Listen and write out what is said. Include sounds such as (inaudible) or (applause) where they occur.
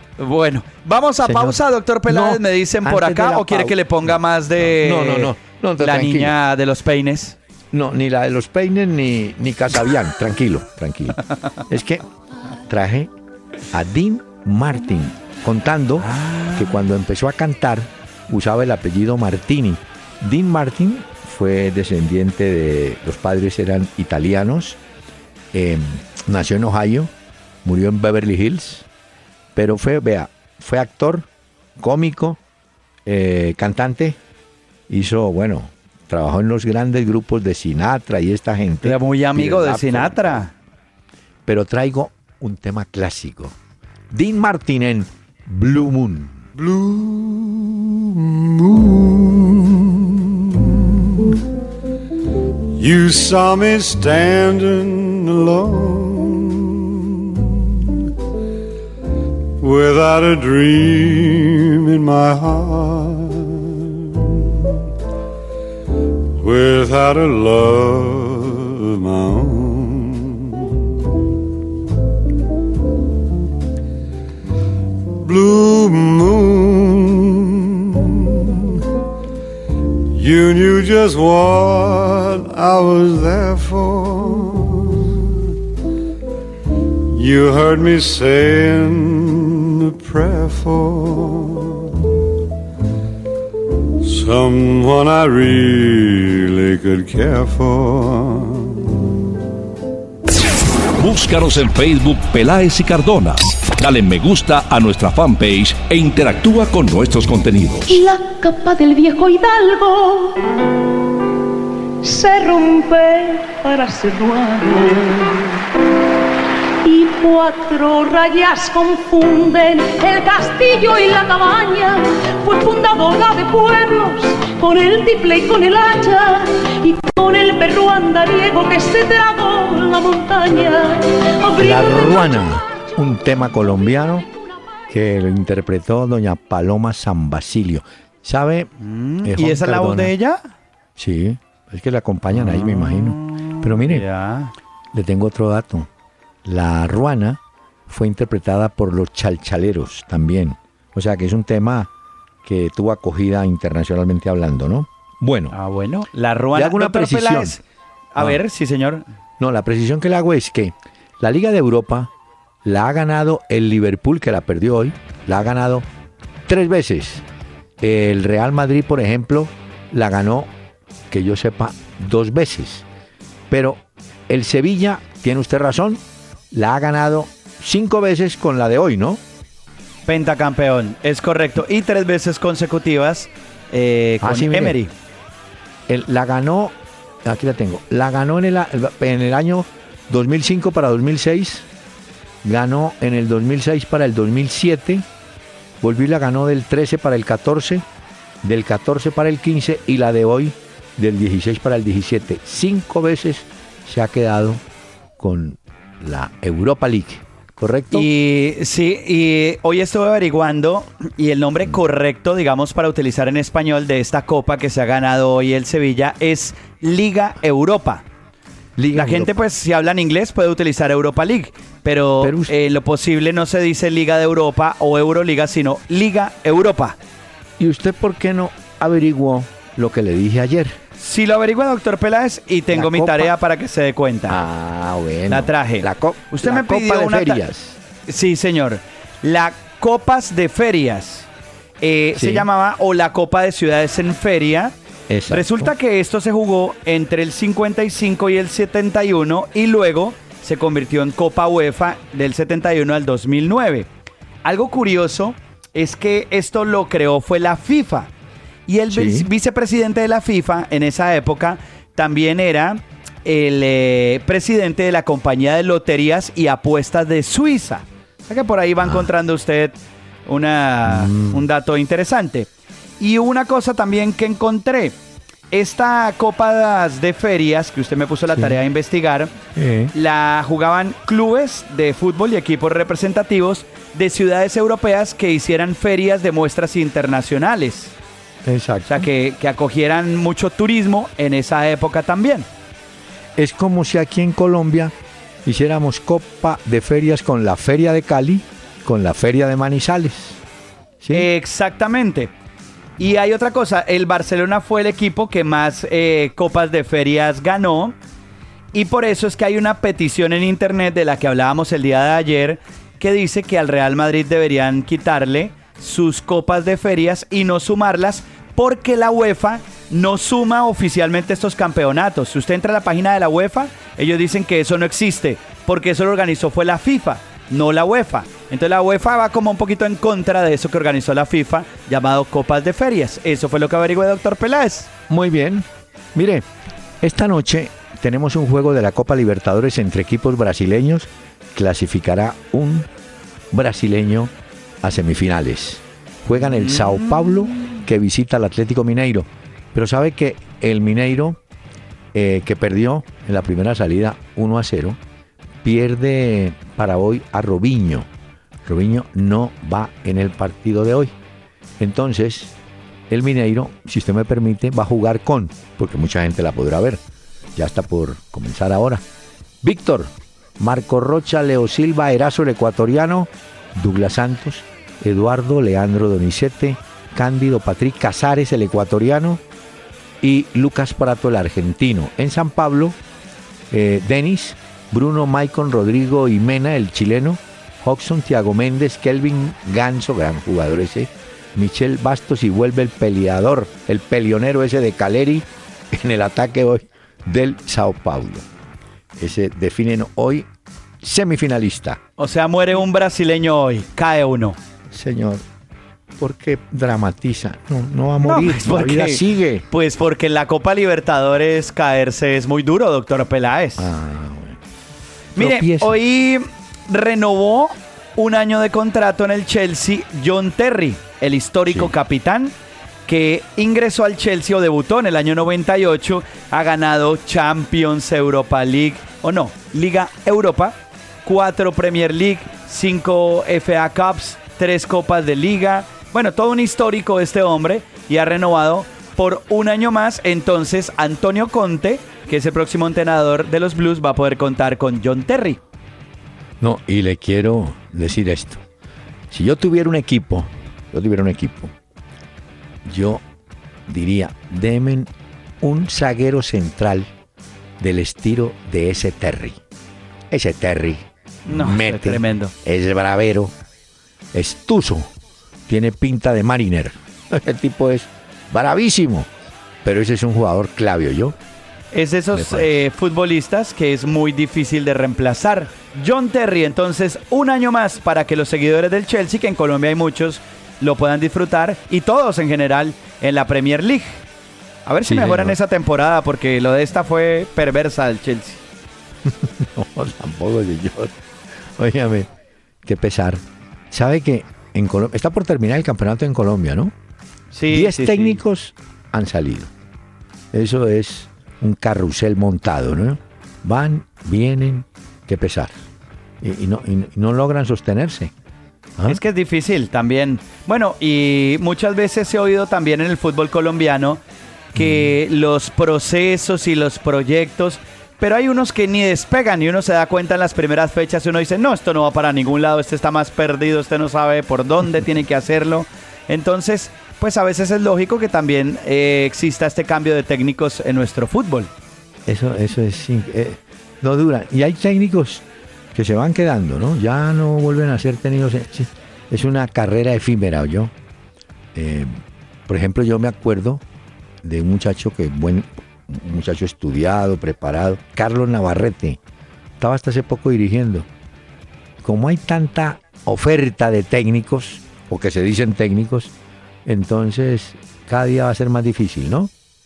Bueno, vamos a Señor. pausa, doctor Peláez. No, me dicen por acá, o quiere que le ponga más de No, no, no, no, no, la tranquilo. niña de los peines. No, ni la de los peines ni, ni Casabian. (laughs) Tranquilo, tranquilo. Es que traje a Dean Martin contando que cuando empezó a cantar usaba el apellido Martini. Dean Martin fue descendiente de. Los padres eran italianos. eh, nació en Ohio. Murió en Beverly Hills. Pero fue, vea, fue actor, cómico, eh, cantante. Hizo, bueno, trabajó en los grandes grupos de Sinatra y esta gente. Era muy amigo de. Sinatra. Pero traigo un tema clásico. Dean Martin en Blue Moon. You saw me standing alone without a dream in my heart, without a love of my own. Blue moon, you knew just what I was there for. You heard me saying a prayer for someone I really could care for. Búscanos en Facebook Peláez y Cardona. Dale me gusta a nuestra fanpage e interactúa con nuestros contenidos. La capa del viejo Hidalgo se rompe para ser nuevo y cuatro rayas confunden el castillo y la cabaña. Fue fundadora de pueblos con el tiple y con el hacha y con el perro andariego que se tragó la montaña. La Ruana, un tema colombiano que lo interpretó doña Paloma San Basilio. ¿Sabe? eh, ¿Y esa es la voz de ella? Sí, es que la acompañan ahí, me imagino. Pero mire, Ya. le tengo otro dato. La ruana fue interpretada por los chalchaleros también. O sea que es un tema que tuvo acogida internacionalmente hablando, ¿no? Bueno, Ah, bueno. La ruana. Le hago una Doctor precisión. Peláez. A Ah. ver, sí, señor. no, la precisión que le hago es que la Liga de Europa la ha ganado el Liverpool, que la perdió hoy, la ha ganado tres veces. El Real Madrid, por ejemplo, la ganó, que yo sepa, dos veces. Pero el Sevilla, tiene usted razón, la ha ganado cinco veces con la de hoy, ¿no? Pentacampeón, es correcto. Y tres veces consecutivas eh, Ah, con sí. Emery. El- la ganó, aquí la tengo, la ganó en el, en el año 2005 para 2006, ganó en el 2006 para el 2007, volvió y la ganó del 13 para el 14, del 14 para el 15 y la de hoy del 16 para el 17. Cinco veces se ha quedado con la Europa League, ¿correcto? Y sí, y hoy estuve averiguando y el nombre correcto, digamos, para utilizar en español de esta copa que se ha ganado hoy el Sevilla es Liga Europa. Liga La gente, pues, si hablan inglés, puede utilizar Europa League, pero, eh, lo posible no se dice Liga de Europa o Euroliga, sino Liga Europa. ¿Y usted por qué no averiguó lo que le dije ayer? Si lo averigua, doctor Peláez, y tengo La mi copa- tarea para que se dé cuenta. Ah, bueno. La traje. La, co- Usted la me pidió Copa de una ta- Ferias. Sí, señor. La Copas de Ferias. eh, Sí. Se llamaba o la Copa de Ciudades en Feria. Exacto. Resulta que esto se jugó entre el 55 y el 71 y luego se convirtió en Copa UEFA del 71 al 2009. Algo curioso es que esto lo creó fue la FIFA y el Sí. vice- vicepresidente de la FIFA en esa época también era el eh, presidente de la compañía de loterías y apuestas de Suiza. O sea que por ahí va encontrando usted una, un dato interesante. Y una cosa también que encontré. Esta Copa de Ferias, que usted me puso la Sí. tarea de investigar, Eh, la jugaban clubes de fútbol y equipos representativos de ciudades europeas que hicieran ferias de muestras internacionales. Exacto. O sea, que, que acogieran mucho turismo en esa época también. Es como si aquí en Colombia hiciéramos Copa de Ferias con la Feria de Cali, con la Feria de Manizales. ¿Sí? Exactamente. Y hay otra cosa, el Barcelona fue el equipo que más eh, copas de ferias ganó. Y por eso es que hay una petición en internet de la que hablábamos el día de ayer que dice que al Real Madrid deberían quitarle sus copas de ferias y no sumarlas porque la UEFA no suma oficialmente estos campeonatos. Si usted entra a la página de la UEFA, ellos dicen que eso no existe porque eso lo organizó fue la FIFA, no la UEFA. Entonces la UEFA va como un poquito en contra de eso que organizó la FIFA llamado Copas de Ferias. Eso fue lo que averiguó el doctor Peláez. Muy bien. Mire, esta noche tenemos un juego de la Copa Libertadores entre equipos brasileños. Clasificará un brasileño a semifinales. Juegan el Sao Paulo que visita al Atlético Mineiro. Pero sabe que el Mineiro, eh, que perdió en la primera salida 1 a 0, pierde para hoy a Robinho. Robinho no va en el partido de hoy. Entonces, el Mineiro, si usted me permite, va a jugar con, porque mucha gente la podrá ver. Ya está por comenzar ahora. Víctor, Marco Rocha, Leo Silva, Erazo el ecuatoriano, Douglas Santos, Eduardo, Leandro Donizete, Cándido Patrick Casares el ecuatoriano y Lucas Prato el argentino. En San Pablo, eh, Denis, Bruno, Maicon, Rodrigo y Mena el chileno, Hodgson, Tiago Méndez, Kelvin Ganso, gran jugador ese, Michel Bastos y vuelve el peleador, el peleonero ese de Caleri (laughs) en el ataque hoy del Sao Paulo. Ese definen hoy semifinalista. O sea, muere un brasileño hoy, cae uno. Señor, ¿por qué dramatiza? No, no va a morir, la porque- vida sigue. Pues porque en la Copa Libertadores caerse es muy duro, doctor Peláez. Ah, bueno. Mire, Tropieza. hoy renovó un año de contrato en el Chelsea John Terry, el histórico Sí. capitán que ingresó al Chelsea o debutó en el año 98, ha ganado Champions, Europa League, o no, Liga Europa, cuatro Premier League, cinco FA Cups, tres Copas de Liga, bueno, todo un histórico este hombre y ha renovado por un año más, entonces Antonio Conte, que es el próximo entrenador de los Blues, va a poder contar con John Terry. No, y le quiero decir esto. Si yo tuviera un equipo, yo tuviera un equipo, yo diría, demen un zaguero central del estilo de ese Terry. Ese Terry No, mete, tremendo. es bravero, es tuso, tiene pinta de mariner. (laughs) Ese tipo es bravísimo, pero ese es un jugador clave, yo. Es de esos eh, futbolistas que es muy difícil de reemplazar. John Terry, entonces, un año más para que los seguidores del Chelsea, que en Colombia hay muchos, lo puedan disfrutar y todos en general en la Premier League. A ver si Sí, mejoran señor. esa temporada porque lo de esta fue perversa del Chelsea. (laughs) No, tampoco, señor. Óigame, qué pesar. ¿Sabe que en Colombia está por terminar el campeonato en Colombia, ¿no? Sí, Diez sí, sí. técnicos han salido. Eso es un carrusel montado, ¿no? Van, vienen, qué pesar. Y, y no, y no logran sostenerse. ¿Ah? Es que es difícil también. Bueno, y muchas veces he oído también en el fútbol colombiano que los procesos y los proyectos, pero hay unos que ni despegan y uno se da cuenta en las primeras fechas y uno dice, no, esto no va para ningún lado, este está más perdido, este no sabe por dónde tiene que hacerlo. Entonces, pues a veces es lógico que también eh, exista este cambio de técnicos en nuestro fútbol. Eso, eso es. eh, dura. Y hay técnicos que se van quedando, ¿no? Ya no vuelven a ser eh, sí, Es una carrera efímera, yo. por ejemplo, yo me acuerdo de un muchacho que, buen, un muchacho estudiado, preparado, Carlos Navarrete. Estaba hasta hace poco dirigiendo. Como hay tanta oferta de técnicos, o que se dicen técnicos, entonces cada día va a ser más difícil, ¿no?